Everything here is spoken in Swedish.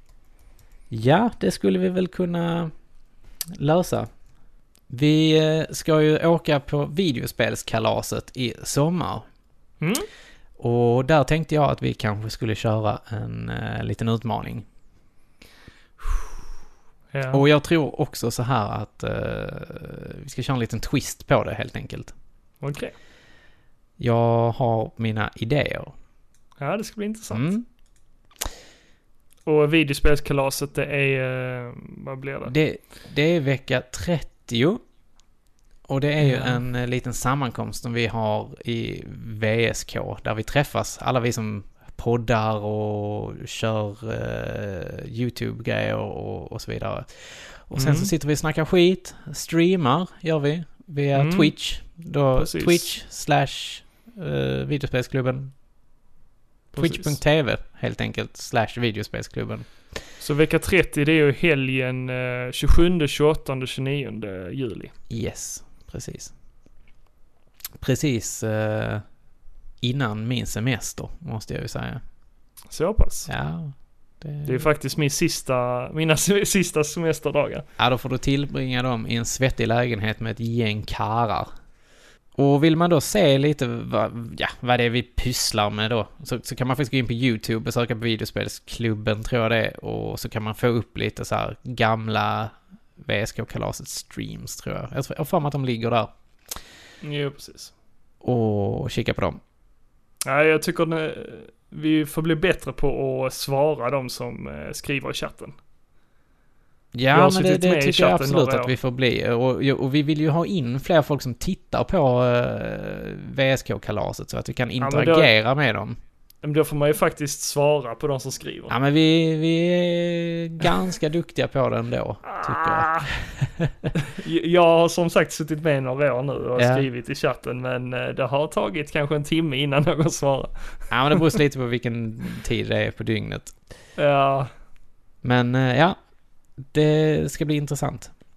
Ja, det skulle vi väl kunna lösa. Vi eh, ska ju åka på videospelskalaset i sommar. Mm? Och där tänkte jag att vi kanske skulle köra en eh, liten utmaning. Ja. Och jag tror också så här att eh, vi ska köra en liten twist på det helt enkelt. Okej. Jag har mina idéer. Ja, det ska bli intressant. Mm. Och videospelskalaset det är, eh, vad blir det? Det, det är vecka 30. Och det är ju Ja. en eh, liten sammankomst som vi har i VSK där vi träffas, alla vi som poddar och kör eh, YouTube-grejer och, och så vidare. Och sen Mm. så sitter vi och snackar skit, streamar gör vi via Mm. Twitch. Då Precis. Twitch slash eh, videospelsklubben. Precis. Twitch.tv helt enkelt, slash videospelsklubben. Så vecka 30 det är ju helgen eh, 27, 28, 29 juli. Yes, precis. Precis eh, innan min semester, måste jag ju säga. Så pass. Ja, det, Det är faktiskt min sista, mina se- sista semesterdagar. ja, då får du tillbringa dem i en svettig lägenhet med ett gäng karar. Och vill man då se lite vad, ja, vad det är vi pysslar med då, så, så kan man faktiskt gå in på YouTube och söka på videospelsklubben, tror jag det är, och så kan man få upp lite så här gamla VSK-kalaset streams, tror jag. Jag tror- jag har för mig att de ligger där. Jo, precis. Och kika på dem. Ja, jag tycker ne, vi får bli bättre på att svara de som eh, skriver i chatten. Jag Ja, har men det, suttit med det i tycker jag chatten absolut några att år. vi får bli. Och, och vi vill ju ha in fler folk som tittar på eh, VSK-kalaset så att vi kan men då- interagera med dem. Men då får man ju faktiskt svara på de som skriver. Ja, men vi, vi är ganska duktiga på det ändå, tycker jag. Ah. Jag har som sagt suttit med i några år nu och Ja. skrivit i chatten men eh, det har tagit kanske en timme innan någon svarar. Ja, men det beror lite på vilken tid det är på dygnet. Ja, Men eh, ja, det ska bli intressant.